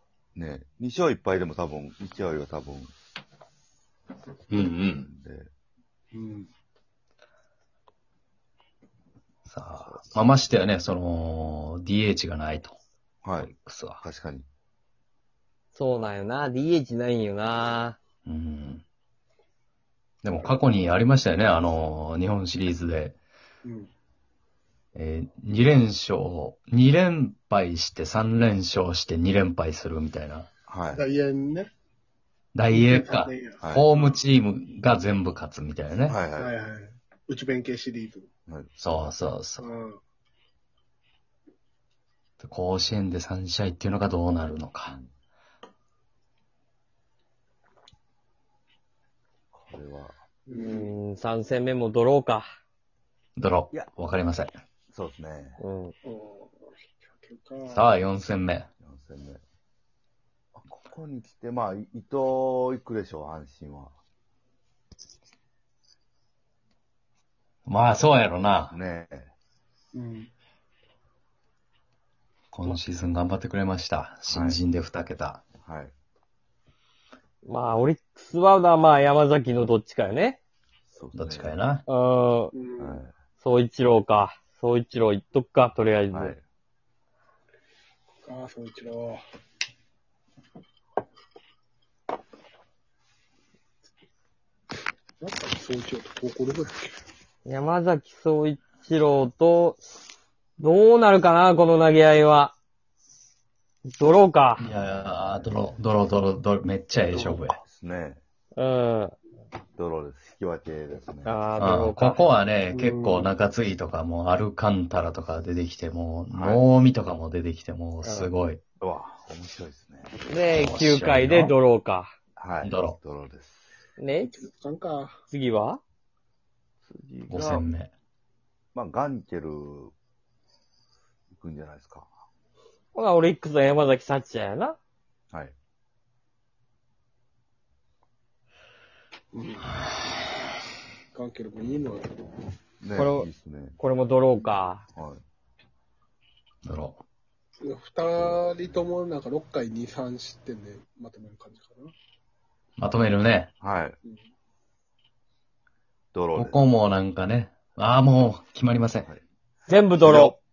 ね、2勝1敗でも多分、1割は多分、うんうん。で、うん。さあ、まあ、ましてやね、その、DH がないと。はい。クスは。確かに。そうなんよな。DH ないんよな。うん。でも過去にありましたよね、あの、日本シリーズで。うん。えー、2連勝、2連敗して3連勝して2連敗するみたいな。はい。大変ね。大英か、大変やはい。ホームチームが全部勝つみたいなね。はいははいはい。内弁慶シリーズ。い。はいそうそうそうう。ん。甲子園で3試合っていうのがどうなるのか。これは、うーん、3戦目もドローか。ドロいやー。わかりません。そうですね。うん。うん引き分けかさあ、4戦目。 4戦目。あここに来て、まあ、い伊藤行くでしょう、阪神は。まあ、そうやろな。ねえ。うん。今シーズン頑張ってくれました。新人で2桁。はい。まあ、オリックスは、まあ、山崎のどっちかよね。そうどっちかやな。な。うーん、うんは総一郎か。総一郎いっとくか、とりあえい。ず。はい。ああ、そう一郎。なんか、そう一郎と高校どこやっ山崎総一郎と、どうなるかな、この投げ合いは。ドローか。いやー、ドロー、ドロー、ドロー、ドロー、めっちゃええ勝負や。ですね。うん。あドローです。引き分けですね。あ、ドうロんーか。ここはねう、ん結構中継ぎとかも、アルカンタラとか出てきても、能見とかも出てきても、すごい。うわ、面白いですね。で、9回でドローか。はい。ドロー。ドローです。ね、たんか。次は次5が、戦目。まあ、ガンケル、行くんじゃないですか。ほな、オリックスは山崎幸也やな。はい。うん。関係もいいのよ。ねこれをいいですね。これもドローか。はい。ドロー。二人ともなんか6回2、3失点でまとめる感じかな。まとめるね。はいうん。ドローこです。こもなんかね、ああ、もう決まりません。はい全部ドロ